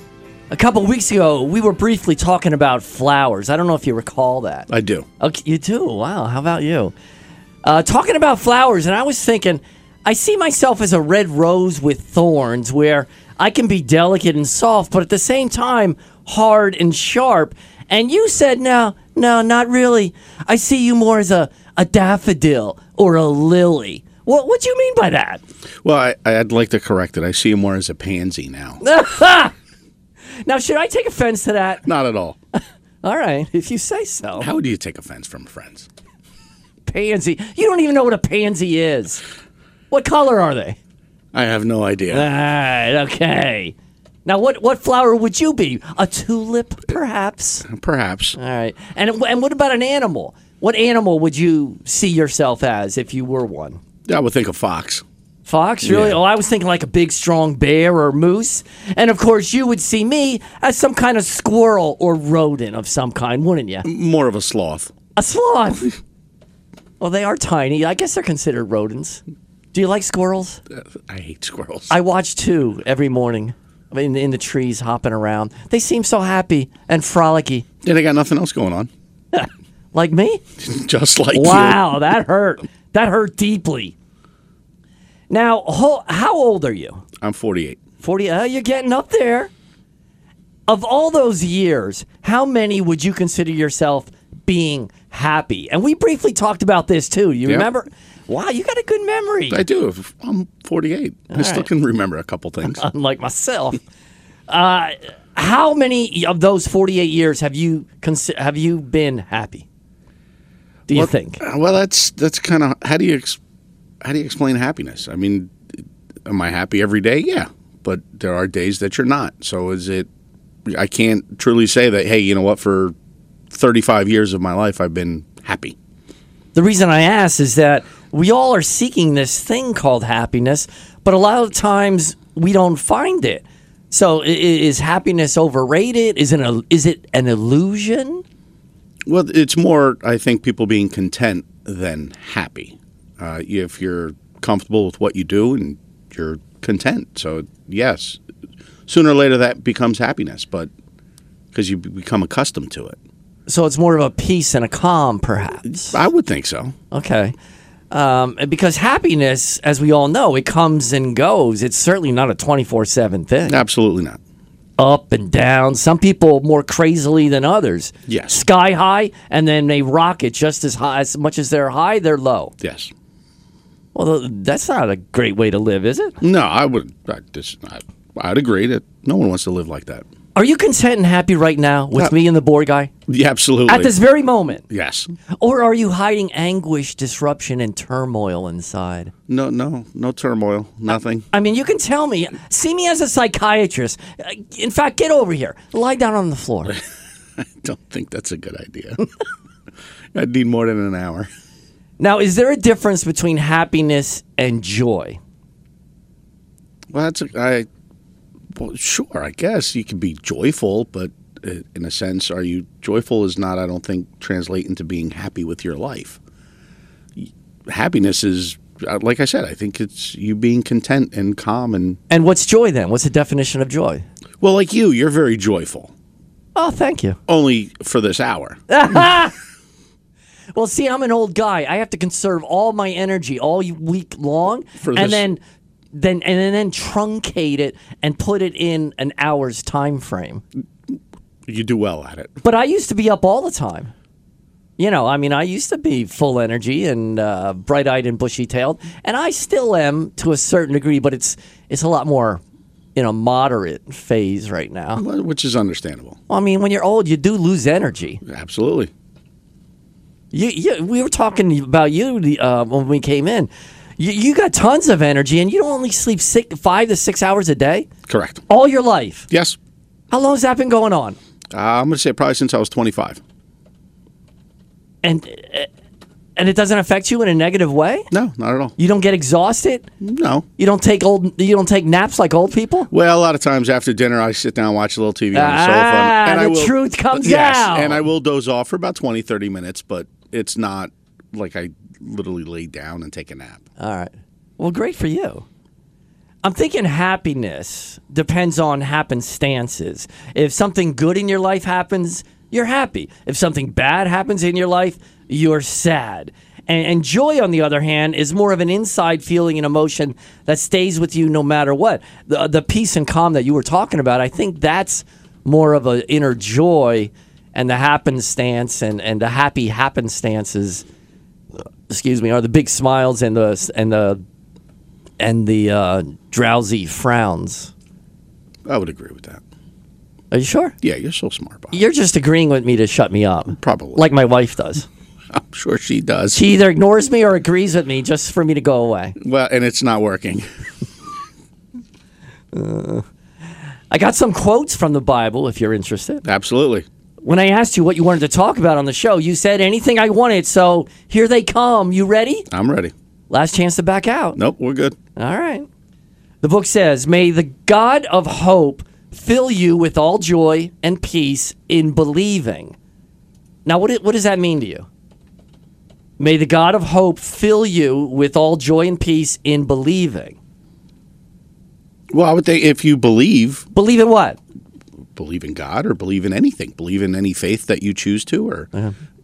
A couple weeks ago, we were briefly talking about flowers. I don't know if you recall that. I do. Okay, you do. Wow. How about you? Uh, talking about flowers, and I was thinking, I see myself as a red rose with thorns, where I can be delicate and soft, but at the same time hard and sharp. And you said, no, no, not really. I see you more as a, a daffodil or a lily. What what do you mean by that? Well, I, I'd like to correct it. I see you more as a pansy now. Now, should I take offense to that? Not at all. All right, if you say so. How do you take offense from friends? Pansy. You don't even know what a pansy is. What color are they? I have no idea. All right, okay. Now, what, what flower would you be? A tulip, perhaps? Perhaps. All right. And, and what about an animal? What animal would you see yourself as if you were one? I would think a fox. Fox, really? Yeah. Oh, I was thinking like a big, strong bear or moose. And of course, you would see me as some kind of squirrel or rodent of some kind, wouldn't you? More of a sloth. A sloth. well, they are tiny. I guess they're considered rodents. Do you like squirrels? I hate squirrels. I watch two every morning in, in the trees hopping around. They seem so happy and frolicky, yeah, they got nothing else going on. like me. Just like you. Wow, that hurt. That hurt deeply. Now, ho- how old are you? I'm 48. 40. Uh, you're getting up there. Of all those years, how many would you consider yourself being happy? And we briefly talked about this too. You Yep. remember? Wow, you got a good memory. I do. I'm 48. I still right. can remember a couple things. unlike myself. uh, how many of those 48 years have you cons- have you been happy? Do you think? Uh, Well, that's that's kind of how do you ex- how do you explain happiness? I mean, am I happy every day? Yeah, but there are days that you're not. So is it? I can't truly say that. Hey, you know what? For 35 years of my life, I've been happy. The reason I ask is that we all are seeking this thing called happiness, but a lot of times we don't find it. So i- i- is happiness overrated? Is it a, is it an illusion? Well, it's more I think people being content than happy. Uh, if you're comfortable with what you do and you're content, so yes, sooner or later that becomes happiness, but because you be- become accustomed to it, So it's more of a peace and a calm, perhaps. I would think so. Okay. Um, because happiness, as we all know, it comes and goes. It's certainly not a 24 7 thing. Absolutely not. Up and down. Some people more crazily than others. Yes. Sky high, and then they rocket just as high. As much as they're high, they're low. Yes. Well, th- that's not a great way to live, is it? No, I would. I just, I, I'd agree that no one wants to live like that. Are you content and happy right now with Yeah. me and the board guy? Yeah, absolutely. At this very moment? yes. Or are you hiding anguish, disruption, and turmoil inside? No, no, no turmoil. Nothing. I mean, you can tell me. See me as a psychiatrist. Uh, In fact, get over here. Lie down on the floor. I don't think that's a good idea. I'd need more than an hour. now, is there a difference between happiness and joy? Well, that's a, I. Well, sure. I guess you can be joyful, but uh, in a sense, are you joyful? Is not. I don't think translate into being happy with your life. Y- Happiness is, uh, like I said, I think it's you being content and calm and And what's joy then? What's the definition of joy? well, like you, you're very joyful. Oh, thank you. only for this hour. Well, see, I'm an old guy. I have to conserve all my energy all y- week long, For and this- then, then, and then truncate it and put it in an hour's time frame. You do well at it. But I used to be up all the time. You know, I mean, I used to be full energy and uh, bright eyed and bushy tailed, and I still am to a certain degree. But it's it's a lot more in a moderate phase right now. Well, Which is understandable. Well, I mean, when you're old, you do lose energy. Absolutely. You, you we were talking about you the, uh, when we came in. You, you got tons of energy, and you don't only sleep six, five to six hours a day Correct. all your life. Yes. How long has that been going on? Uh, I'm going to say probably since I was 25. and uh, and it doesn't affect you in a negative way. No, not at all. You don't get exhausted. No. You don't take old. You don't take naps like old people. Well, a lot of times after dinner, I sit down and watch a little TV on the sofa. Ah, and I the will, truth comes yes, out. and I will doze off for about 20, 30 minutes, but it's not like I literally lay down and take a nap. All right. Well, great for you. I'm thinking happiness depends on happenstances. If something good in your life happens, you're happy. If something bad happens in your life, you're sad. And, and joy, on the other hand, is more of an inside feeling and emotion that stays with you no matter what. The, the peace and calm that you were talking about, I think that's more of an inner joy and the happenstance and, and the happy happenstances excuse me, are the big smiles and the and the and the uh, drowsy frowns. I would agree with that. Are you sure? Yeah, you're so smart, Bob. You're just agreeing with me to shut me up, Probably. like my wife does. I'm sure she does. She either ignores me or agrees with me just for me to go away. well, and it's not working. I got some quotes from the Bible if you're interested. Absolutely. When I asked you what you wanted to talk about on the show, you said anything I wanted, so here they come. You ready? I'm ready. Last chance to back out. Nope, we're good. All right. The book says, May the God of hope fill you with all joy and peace in believing. Now, what, i- what does that mean to you? May the God of hope fill you with all joy and peace in believing. Well, I would think if you believe, Believe in what? believe in God or believe in anything, believe in any faith that you choose to, or